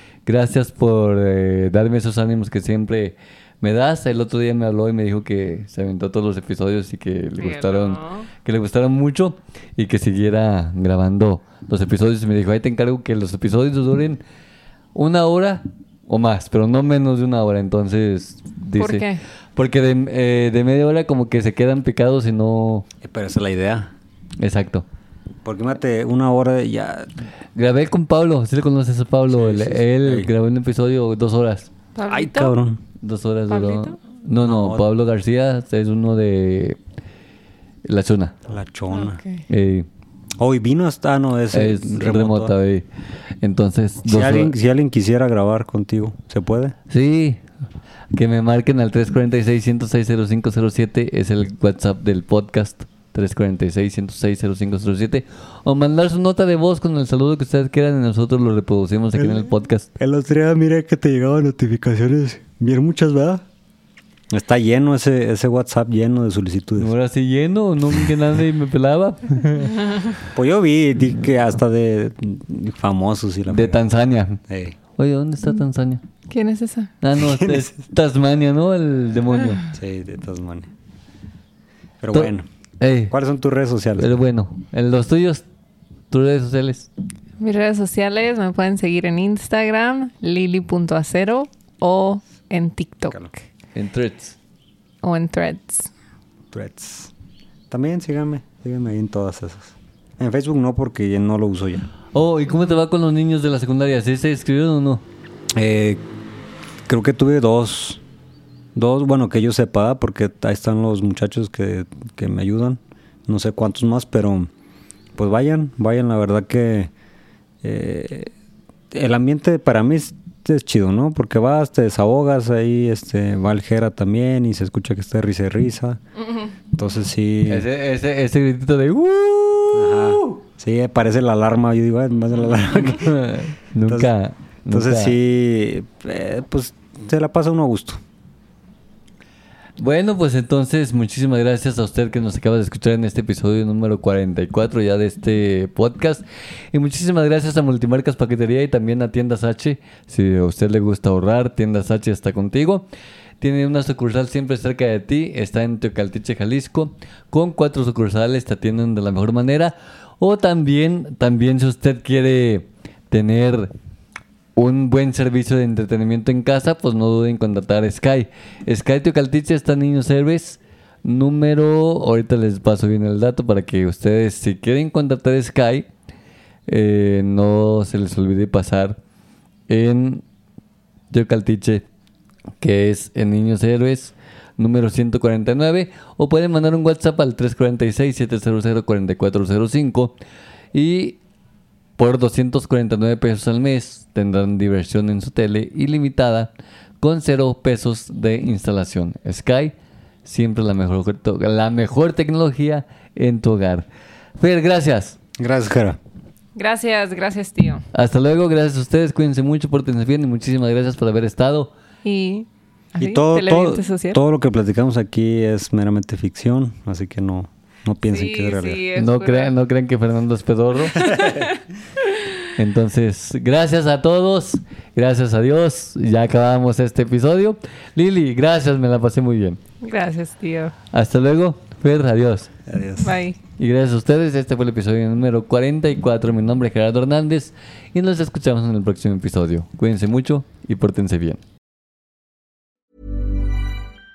Gracias por eh, darme esos ánimos que siempre me das. El otro día me habló y me dijo que se aventó todos los episodios y que le gustaron, que le gustaron mucho y que siguiera grabando los episodios. Y me dijo, ahí te encargo que los episodios duren una hora o más, pero no menos de una hora. Entonces, dice. ¿Por qué? Porque de, eh, de media hora como que se quedan picados y no... Eh, Pero esa es la idea. Exacto. Porque mate, una hora y ya. Grabé con Pablo, si le conoces a Pablo? él Sí, sí, sí. él Ahí. grabó un episodio dos horas. Ay, ¿Pablito? cabrón. Dos horas duró. ¿Pablito? No, no, No. Pablo García es uno de La Chona. La chona. Ok. Eh, Hoy vino hasta, no, es, es remoto. remota, eh. Entonces, Si dos alguien, horas. si alguien quisiera grabar contigo, ¿se puede? Sí, que me marquen al 346-106-0507, es el WhatsApp del podcast. 346-106-0507. O mandar su nota de voz con el saludo que ustedes quieran y nosotros lo reproducimos aquí en el podcast. El otro día, mira que te llegaban notificaciones. Bien muchas, ¿verdad? Está lleno ese, ese WhatsApp lleno de solicitudes. ¿No era así lleno? ¿No que nadie me pelaba? Pues yo vi, di que hasta de famosos y la De fregada. Tanzania. Ey, Oye, ¿dónde está Tanzania? ¿Quién es esa? Ah, no, es Tasmania, ¿no? El demonio. sí, de Tasmania. Pero To- bueno, Ey, ¿cuáles son tus redes sociales? pero bueno, en los tuyos, tus redes sociales. Mis redes sociales me pueden seguir en Instagram, lili.acero o en TikTok En threads. o en Threads. Threads. También síganme, síganme ahí en todas esas. En Facebook no, porque ya no lo uso ya. Oh, ¿y cómo te va con los niños de la secundaria? ¿Sí se inscribieron o no? Eh, creo que tuve dos. Dos, bueno, que yo sepa, porque ahí están los muchachos que, que me ayudan. No sé cuántos más, pero pues vayan, vayan. La verdad que eh, el ambiente para mí es, es chido, ¿no? Porque vas, te desahogas ahí, este, va el Jera también y se escucha que está risa y risa. Entonces sí. Ese, ese, ese gritito de ¡Uh! Ajá. Sí, eh, parece la alarma. Yo digo, "Ay, más de la alarma. que-". nunca. Entonces nunca. sí, eh, pues se la pasa uno a gusto. Bueno, pues entonces muchísimas gracias a usted que nos acaba de escuchar en este episodio número 44 ya de este podcast. Y muchísimas gracias a Multimarcas Paquetería y también a Tiendas H. Si a usted le gusta ahorrar, Tiendas H está contigo. Tiene una sucursal siempre cerca de ti, está en Teocaltiche, Jalisco, con cuatro sucursales, te atienden de la mejor manera. O también, también si usted quiere tener un buen servicio de entretenimiento en casa, pues no duden en contratar a Sky. Sky Teocaltiche está en Niño Service. Número, ahorita les paso bien el dato para que ustedes, si quieren contratar a Sky, eh, no se les olvide pasar en Teocaltiche, que es en Niños Héroes, número 149, o pueden mandar un WhatsApp al 346-700-4405 y por 249 pesos al mes tendrán diversión en su tele ilimitada con 0 pesos de instalación. Sky, siempre la mejor, la mejor tecnología en tu hogar. Fer, gracias. Gracias, Jera. Gracias, gracias tío. Hasta luego, gracias a ustedes, cuídense mucho, pórtense bien y muchísimas gracias por haber estado. Y, Y así, todo, todo, ¿Ah, televidente social. todo lo que platicamos aquí es meramente ficción, así que no, no piensen Sí, que es realidad. sí, es No pura- crean, no crean que Fernando es pedorro. Entonces, gracias a todos, gracias a Dios, ya acabamos este episodio. Lili, gracias, me la pasé muy bien. Gracias tío. Hasta luego, Fer, adiós. Adiós. Bye. Y gracias a ustedes, este fue el episodio número 44. Mi nombre es Gerardo Hernández y nos escuchamos en el próximo episodio. Cuídense mucho y pórtense bien.